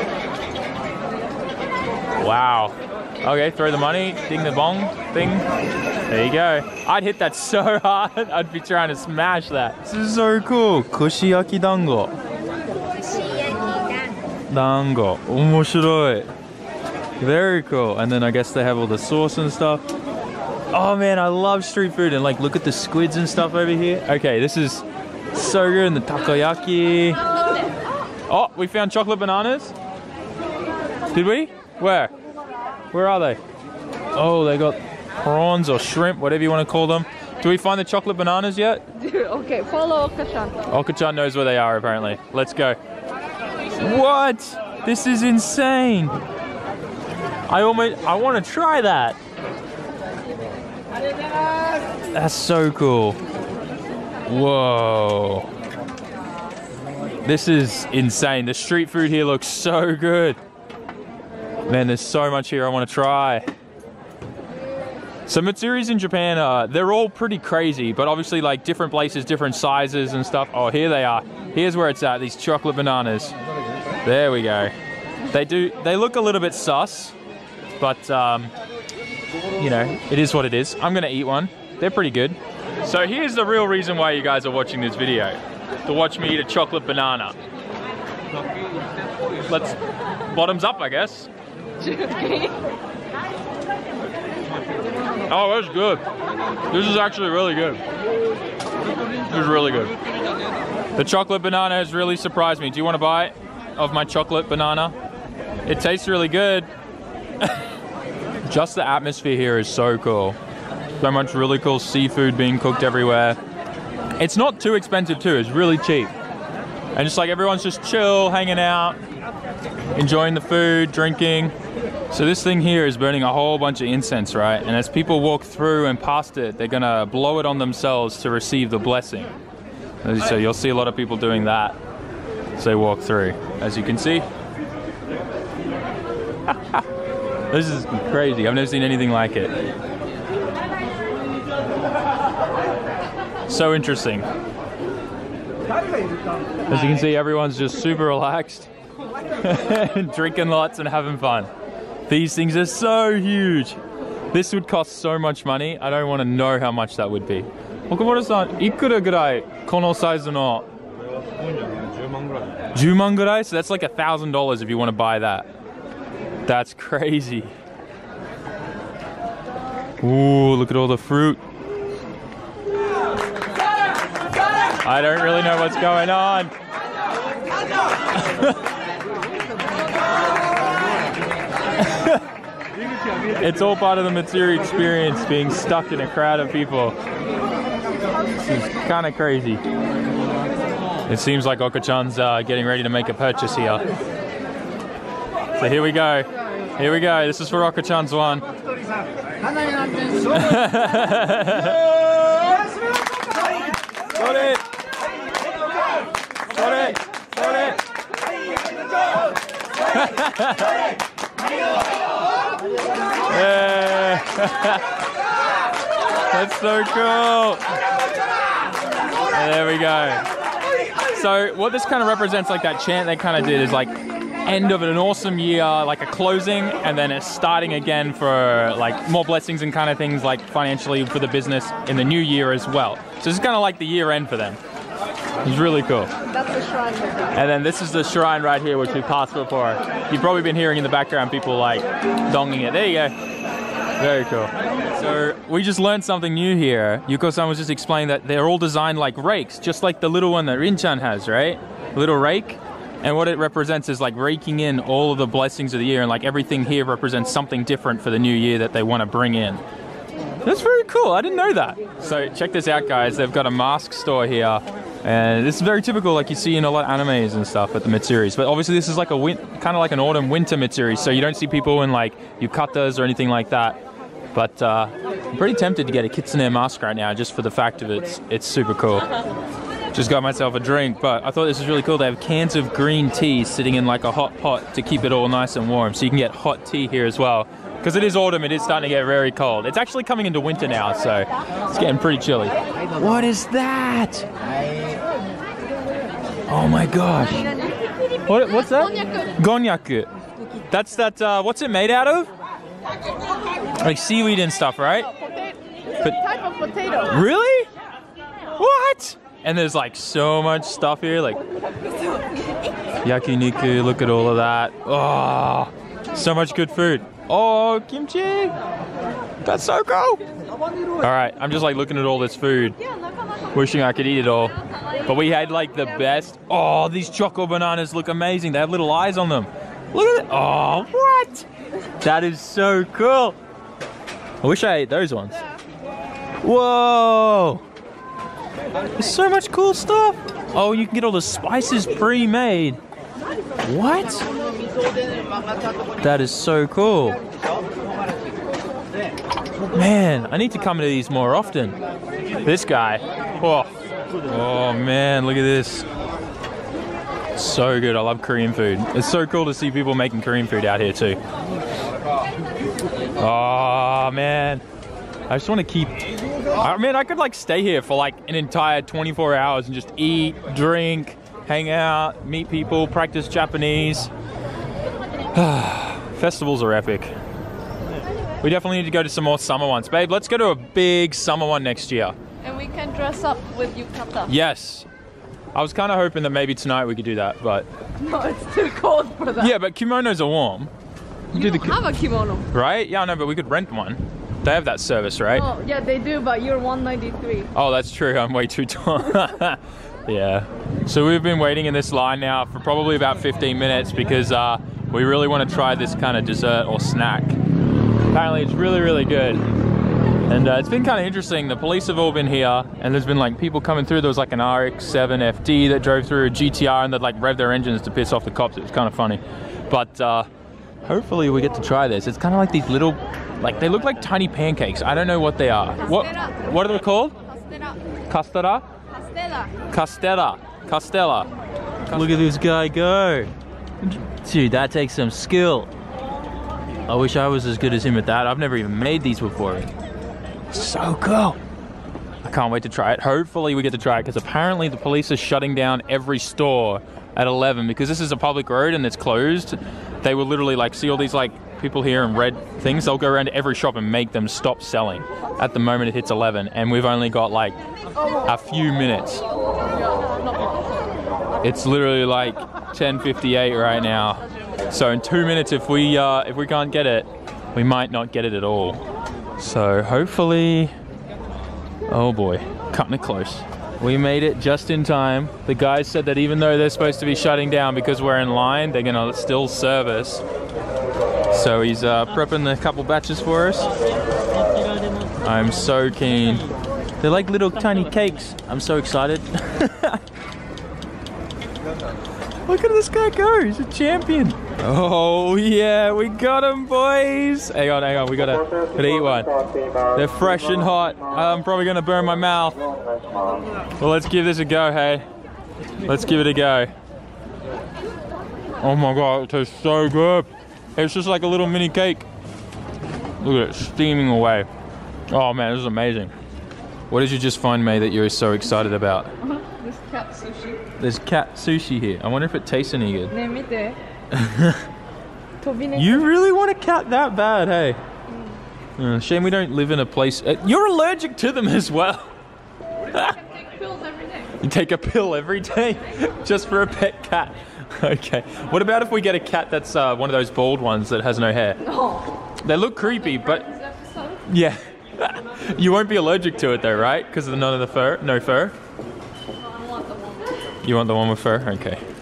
Wow. Okay, throw the money, ding the bong thing. There you go. I'd hit that so hard, I'd be trying to smash that. This is so cool. Kushiyaki dango. Dango. Omoshiroi. Very cool. And then I guess they have all the sauce and stuff. Oh man, I love street food. And like, look at the squids and stuff over here. Okay, this is so good. And the takoyaki. Oh, we found chocolate bananas. Did we? Where? Where are they? Oh, they got prawns or shrimp, whatever you want to call them. Do we find the chocolate bananas yet? okay, follow Okachan. Okachan knows where they are apparently. Let's go. What? This is insane. I almost I want to try that. That's so cool. Whoa. This is insane. The street food here looks so good. Man, there's so much here I want to try. So Matsuris in Japan, uh, they're all pretty crazy, but obviously like different places, different sizes and stuff. Oh, here they are. Here's where it's at, these chocolate bananas. There we go. They do, they look a little bit sus, but um, you know, it is what it is. I'm gonna eat one. They're pretty good. So here's the real reason why you guys are watching this video. To watch me eat a chocolate banana. Let's, bottoms up, I guess. Oh, that's good. This is actually really good. This is really good. The chocolate banana has really surprised me. Do you want to buy bite of my chocolate banana? It tastes really good. Just the atmosphere here is so cool. So much really cool seafood being cooked everywhere. It's not too expensive too, it's really cheap. And just like everyone's just chill, hanging out, enjoying the food, drinking. So this thing here is burning a whole bunch of incense, right? And as people walk through and past it, they're gonna blow it on themselves to receive the blessing. So you'll see a lot of people doing that as they walk through, as you can see. this is crazy. I've never seen anything like it. So interesting. As you can see, everyone's just super relaxed, drinking lots and having fun. These things are so huge. This would cost so much money. I don't want to know how much that would be. 岡村さん、いくらぐらいこのサイズの Jumungarai, so that's like a thousand dollars if you want to buy that. That's crazy. Ooh, look at all the fruit. I don't really know what's going on. it's all part of the Matsuri experience, being stuck in a crowd of people. This is kind of crazy. It seems like Okachan's uh, getting ready to make a purchase here. So here we go. Here we go. This is for Okachan's one. Got it! Got it! That's so cool. There we go. So what this kind of represents, like that chant they kind of did, is like end of an awesome year, like a closing, and then it's starting again for like more blessings and kind of things like financially for the business in the new year as well. So it's kind of like the year end for them. It's really cool. That's the shrine. And then this is the shrine right here, which we passed before. You've probably been hearing in the background people like donging it. There you go. Very cool. So we just learned something new here. Yuko-san was just explaining that they're all designed like rakes, just like the little one that Rinchan has, right? Little rake. And what it represents is like raking in all of the blessings of the year, and like everything here represents something different for the new year that they want to bring in. That's very cool. I didn't know that. So check this out, guys. They've got a mask store here, and this is very typical, like you see in a lot of animes and stuff at the Matsuris. But obviously, this is like a win- kind of like an autumn winter Matsuri, so you don't see people in like yukatas or anything like that. But uh, I'm pretty tempted to get a kitsune mask right now, just for the fact of it's it's super cool. Just got myself a drink, but I thought this was really cool. They have cans of green tea sitting in like a hot pot to keep it all nice and warm, so you can get hot tea here as well. Because it is autumn, it is starting to get very cold. It's actually coming into winter now, so it's getting pretty chilly. What is that? Oh my gosh. What, what's that? Konnyaku. That's that, uh, what's it made out of? Like seaweed and stuff, right? Potato. type of potato. Really? What? And there's like so much stuff here, like yakiniku. Look at all of that. Oh, so much good food. Oh, kimchi. That's so cool. All right, I'm just like looking at all this food, wishing I could eat it all. But we had like the best. Oh, these choco bananas look amazing. They have little eyes on them. Look at it. Oh, what? That is so cool. I wish I ate those ones. Whoa. There's so much cool stuff. Oh, you can get all the spices pre-made. What? That is so cool. Man, I need to come to these more often. This guy. Oh. Oh man, look at this. So good. I love Korean food. It's so cool to see people making Korean food out here too. Oh man. I just want to keep I mean, I could like stay here for like an entire 24 hours and just eat, drink, hang out, meet people, practice Japanese. Festivals are epic. We definitely need to go to some more summer ones. Babe, let's go to a big summer one next year. And we can dress up with yukata. Yes. I was kind of hoping that maybe tonight we could do that, but No, it's too cold for that. yeah, but kimonos are warm. We do the Have a kimono. right? Yeah, I know, but we could rent one. They have that service, right? Oh, yeah, they do, but you're 193. Oh, that's true. I'm way too tall. yeah. So we've been waiting in this line now for probably about 15 minutes because uh, we really want to try this kind of dessert or snack. Apparently, it's really, really good. And uh, it's been kind of interesting. The police have all been here, and there's been like people coming through. There was like an RX-7 FD that drove through a GTR, and they'd like rev their engines to piss off the cops. It was kind of funny. But uh, hopefully, we get to try this. It's kind of like these little, like they look like tiny pancakes. I don't know what they are. What? What are they called? Castella. Castella? Castella. Castella. Look at this guy go. Dude, that takes some skill. I wish I was as good as him at that. I've never even made these before. So cool. I can't wait to try it. Hopefully we get to try it because apparently the police are shutting down every store at 11 because this is a public road and it's closed. They will literally like see all these like people here in red things. They'll go around to every shop and make them stop selling. At the moment it hits 11 and we've only got like a few minutes. It's literally like 10:58 right now. So in two minutes, if we uh, if we can't get it, we might not get it at all. So hopefully, oh boy, cutting it close. We made it just in time. The guys said that even though they're supposed to be shutting down because we're in line, they're gonna still serve us. So he's uh, prepping a couple batches for us. I'm so keen. They're like little tiny cakes. I'm so excited. Look at this guy go. He's a champion. Oh, yeah. We got him, boys. Hang on, hang on. We gotta, gotta eat one. They're fresh and hot. I'm probably gonna burn my mouth. Well, let's give this a go, hey. Let's give it a go. Oh my god, it tastes so good. It's just like a little mini cake. Look at it steaming away. Oh man, this is amazing. What did you just find, May, that you're so excited about? Uh-huh, this cat sushi. There's cat sushi here. I wonder if it tastes any good you really want a cat that bad, hey? Mm. Uh, shame we don't live in a place. Uh, you're allergic to them as well. You take a pill every day just for a pet cat. Okay. What about if we get a cat that's uh, one of those bald ones that has no hair? Oh. They look creepy, the but episode? yeah, you won't be allergic to it though, right? Because of the none of the fur, no fur. No, want you want the one with fur? Okay.